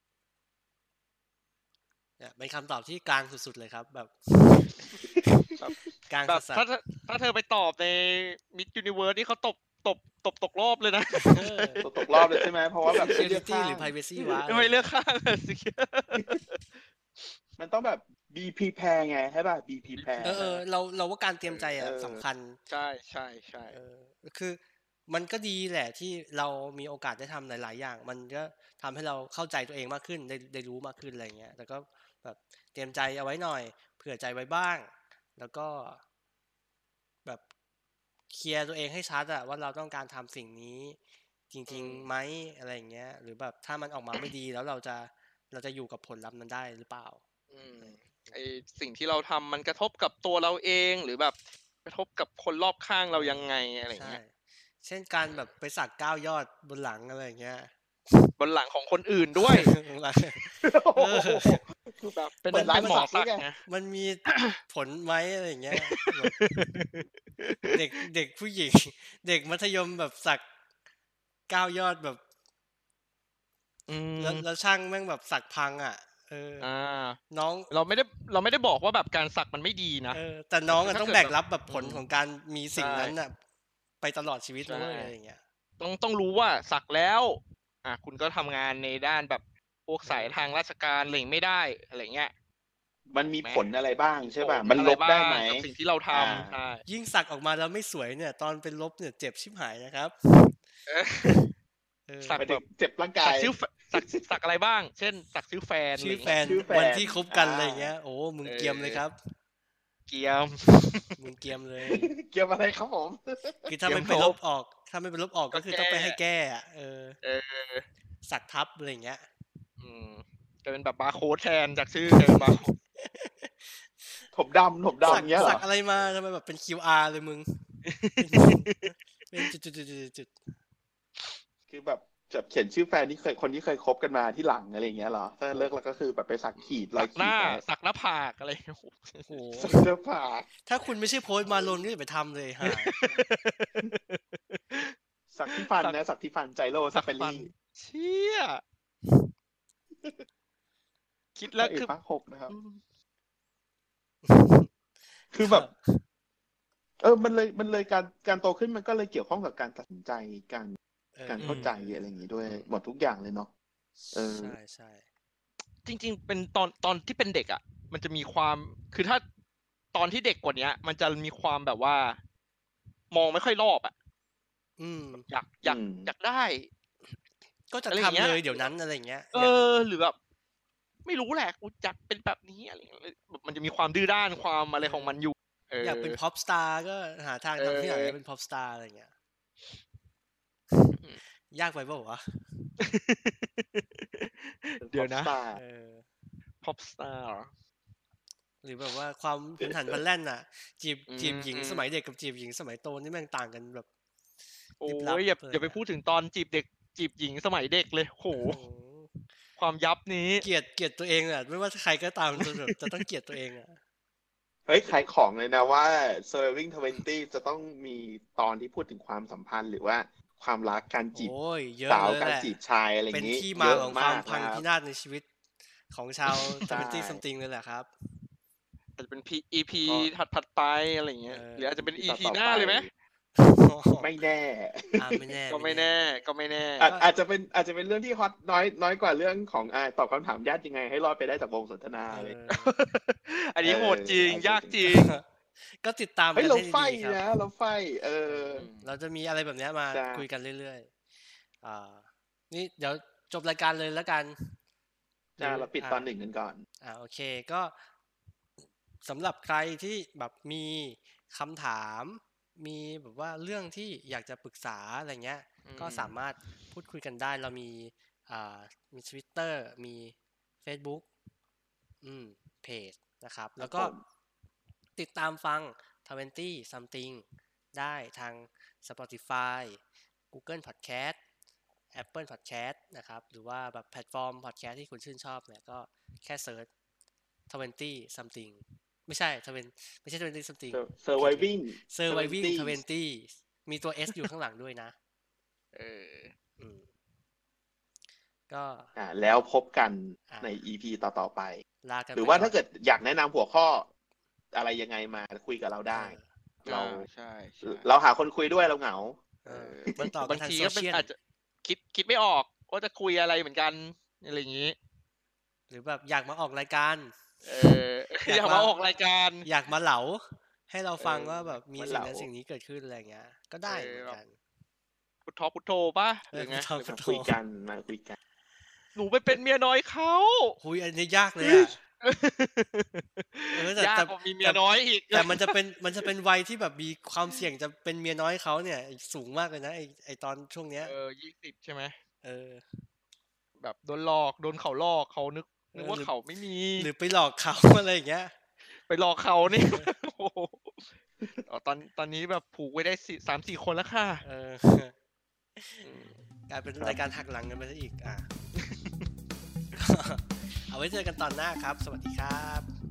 เนี่ยเป็นคำตอบที่กลางสุดๆเลยครับ แบบ กลาง แบบ สัส ถ้าเธอถ้าเธอไปตอบในมิดยูนิเวิร์สนี่เขาตบตบตบตกรอบเลยนะ ๆเออ ตกตกรอบเลยใช่ไหมเพราะว่าแบบ Security เลือกข้าง หรือ privacy วะ ทำ ไมเลือกข้างอะสิ มันต้องแบบ BP แพรไงใช่ป่ะ BP แพร เออเออเราเราว่าการเตรียมใจอ่ะ เออ สำคัญ ใช่ใช่ใช่ เออ คือ มันก็ดีแหละที่เรามีโอกาสได้ทำหลาย ๆ อย่าง มันก็ทำให้เราเข้าใจตัวเองมากขึ้นได้ได้รู้มากขึ้นอะไรเงี้ยแต่ก็แบบเตรียมใจเอาไว้หน่อย เผื่อใจไว้บ้าง แล้วก็ แบบเคลียร์ตัวเองให้ชัดอะว่าเราต้องการทำสิ่งนี้ จริง อืม ๆไหมอะไรอย่างเงี้ย หรือแบบถ้ามันออกมาไม่ดีแล้วเราจะเราจะอยู่กับผลลัพธ์นั้นได้หรือเปล่า อืมไอสิ่งที่เราทำมันกระทบกับตัวเราเองหรือแบบกระทบกับคนรอบข้างเรายังไงอะไรอย่าง ใช่ เงี้ย เช่นการแบบไปสักเก้ายอดบนหลังอะไรอย่างเงี้ย บนหลังของคนอื่นด้วย บนหลัง โอ้โหคือแบบ เปิดร้าน หมอ สั สั ก ก นี่ไง ไง มัน มี ผลไหมอะไรอย่างเงี้ยแบบเด็กเด็กผู้หญิง เด็กมัธยมแบบสักเก้ายอดแบบแล้วแล้วช่างแม่งแบบสักพังอ่ะ เอออ อ่า น้อง เราไม่ได้เราไม่ได้บอกว่าแบบการสักมันไม่ดีนะ เออ แต่น้องอะ ถ้า ต้อง เกิด แบก แบบ รับแบบผล อืม ของการมีสิ่ง ใช่ นั้นอ่ะ ไปตลอดชีวิตเลย ใช่ อะไรอย่างเงี้ย ต้องต้องรู้ว่าสักแล้ว อ่ะคุณก็ทำงานในด้านแบบพวกสายทางราชการอะไรอย่างงี้ไม่ได้อะไรอย่างเงี้ย มันมีผลอะไรบ้างใช่ป่ะ ผ มัน อะ ล ร บได้ าง ไหม กับสิ่งที่เราท อ่า ำใช่ ยิ่งสักออกมาแล้วไม่สวยเนี่ย ตอนเป็นลบเนี่ยเจ็บชิบหายนะครับ เออ เออ สัก หมายถึงเจ็บร่างกา สัก ย ชื่อแฟสักสักอะไรบ้าง เช่น สักชื่อแฟน ชื่อแฟน ชื่อแฟน วันที่คบกันอะไร อ่า เงี้ย โอ้มึงเกรียมเลยครับ เกียม มึงเกรียมเลย เกี่ยวอะไรครับผม คือถ้า เตรี ไม่ ยม ไป ร ล บบ ออก ถ้าไม่ไปลบออก ก็ ก็คือต้องไปให้แก้อะเออ เอ สักทับอะไรอย่างเงี้ย อืมจะเป็นแบบบาร์โค้ดแทนจากชื่อเจอบาร์โค้ด ถมดำถม สั ดำเงี้ยเหร สั อ กอะไรมาทำไมแบบเป็น QR เลย มึง เป็นจุดจุดจุดจุดจุด คือแบบแบบเขียนชื่อแฟนที่เคยคนที่เคยคบกันมาที่หลังอะไรอย่างเงี้ยเหรอ ถ้าเลิกแล้วก็คือแบบไปสักขีดรอ สั ย ก ขี ห ด น้า ไว้ สักหน้าผากอะไรโอ้โห โอ้โห สักเสื้อผ้า ถ้าคุณไม่ใช่โพสต์มาลนก็อย่าไปทำเลยฮะ สักที่ฟันนะ สักที่ฟันไจโรสเปน ฟัน ลี่ เชี่ยคิดแล้ว พระเก คือ ภาคหกนะครับ อืม คือแบบ เออ มันเลยมันเลยการการโตขึ้นมันก็เลยเกี่ยวข้องกับการตัดสินใจการ เออ การ อืม เข้าใจอะไรอย่างงี้ด้วยหมดทุกอย่างเลยเนาะ เออ ใช่ใช่ จริง ๆ เป็นตอนตอนที่เป็นเด็กอะ่ะ มันจะมีความคือถ้าตอนที่เด็กกว่าเนี้ย มันจะมีความแบบว่า มองไม่ค่อยรอบอะ่ะ อืม อยากอยาก อืม อยากได้ ก็จะ อะไรอย่างเงี้ ทำ ย เลยเดี๋ยวนั้นอะไรอย่างเงี้ย เออ หรือแบบไม่รู้แหละกูอยากเป็นแบบนี้อะไรอย่างเงี้ยแบบมันจะมีความดื้อด้านความอะไรของมันอยู่เออ อ อ ยากเป็น พ็อปสตาร์ก็หาทางทำที่ไหน เออ ให้เป็นพ็อปสตาร์อะไรอย่างเงี้ย ยากไปเปล่าวะ เดี๋ยวนะ ป็ popstar เออ พอปสตาร์ หรือแบบว่าความผันหันพันแล่นอ่ะ จีบ อืม จีบหญิง อืม สมัยเด็กกับจีบหญิงสมัยโตนี่แม่งต่างกันแบบ โอ้ ลิบลับ ยอย่า เลย อย่าไป อะ พูดถึงตอนจีบเด็ก จีบหญิงสมัยเด็กเลยโห โอ้โห ความยับนี้ เกลียดเกลียดตัวเองอ่ะไม่ว่าใครก็ตามจะแบบจะต้องเกลียดตัวเองอ่ะ เฮ้ยขายของเลยนะว่า Serving 20 จะต้องมีตอนที่พูดถึงความสัมพันธ์หรือว่าความรักการจีบ โอ้ยเยอะ สาว เลย การ แหละ จีบชายอะไรอ เป็น ย่างงี้ ที่ เย มา อะ ของความพัง นะ พิ ครับ นาศในชีวิตของชาว ใช่ จัมเปนตี้ซัมติงเลยแหละครับ อาจจะเป็นพีอีพี ก็ ถัดถัดๆไปอะไรอย่างเงี้ย เออ หรืออาจจะเป็นอี ต่ พี ต่อ หน้าเลยไหม ไม่แน่ อ่ะไม่แน่ ก็ไม่แน่ก็ไม่แน่ อาจอาจจะเป็นอาจจะเป็นเรื่องที่ฮอตน้อยน้อยกว่าเรื่องของอ่าตอบคำถามญาติยังไงให้รอดไปได้จากวงสนทนา เอ อะไร อ อันนี้ เออ โหดจริง อาจจะ ยากจริง ก็ติดตามกั เฮ้ น ยเรา ให้ ไฟ ดีๆครับ นะเราไฟเออ เออเราจะมีอะไรแบบเนี้ยมา ใช่ คุยกันเรื่อยๆ อ่า นี่เดี๋ยวจบรายการเลยแล้วกัน จ้า หอ เราปิด ะ ตอนหนึ่งกันก่อน อ่าโอเคก็สำหรับใครที่แบบมีคำถาม มีแบบว่าเรื่องที่อยากจะปรึกษาอะไรเงี้ย อืม ก็สามารถพูดคุยกันได้เรามีอ่ามีทวิตเตอร์มี Facebook อืมเพจนะครับ แล้วก็ ผม ติดตามฟัง 20 something ได้ทาง Spotify Google Podcast Apple Podcast นะครับ หรือว่าแบบแพลตฟอร์ม podcast ที่คุณชื่นชอบเนี่ยก็แค่เซิร์ช20 something ไม่ใช่20ไม่ใช่ 20 something เซอร์ไววิ่ง surviving 20 มีตัว s อยู่ข้างหลังด้วยนะ เออ อืมก็ อ่าแล้วพบกัน อ่า ใน EP ต่อ ๆ ไป ลากัน หรือว่า ไปน ถ้าเกิดอยากแนะนำหัวข้ออะไรยังไงมาคุยกับเราได้ เรา เรา ใช่ใช่ เราหาคนคุยด้วยเราเหงา เออ เออ เออมันต่อกับ าง นทาง ที โซ ก็เป็น เชียล อาจจะคิดคิดไม่ออกว่าจะคุยอะไรเหมือนกันอะไรอย่างงี้ หรือแบบอยากมาออกรายการ เออ อยาก อยากมา มา ออกรายการ อยากมาเหลาให้เราฟังว่า เออ แบบมีสิ่มางนั้น เหลา สิ่งนี้เกิดขึ้นอะไรเงี้ย ก็ได้ เอ เหมืออนกัน ทอพุทโธปะห เอ รือ อไง ชอบ มา โท คุยกันมาคุยกัน หนูไปเป็นเมียน้อยเขา หุยอันนี้ยากเลยอ่ะ เอ อแต่ ยาก แต่ กว่ามีเมี แต่ ยน้อยอีก แต่มันจะเป็นมันจะเป็นวัยที่แบบมีความเสี่ยงจะเป็นเมียน้อยเขาเนี่ยสูงมากเลยนะไอไอตอนช่วงเนี้ย เออยี่สิบใช่ไหม เออ แบบโดนหลอกโดนเขาหลอกเขานึกนึกว่า เออหรือ เขาไม่มี หรือไปหลอกเขาอะไรอย่างเงี้ย ไปหลอกเขา นี่ โอ้โหอ๋อตอนตอนนี้แบบผูกไว้ได้สี่สามสี่คนแล้วค่ะ เออ อืม กลายเป็นรายการหักหลังกันไปซะอีกอ่ะ เอาไว้เจอกันตอนหน้าครับ สวัสดีครับ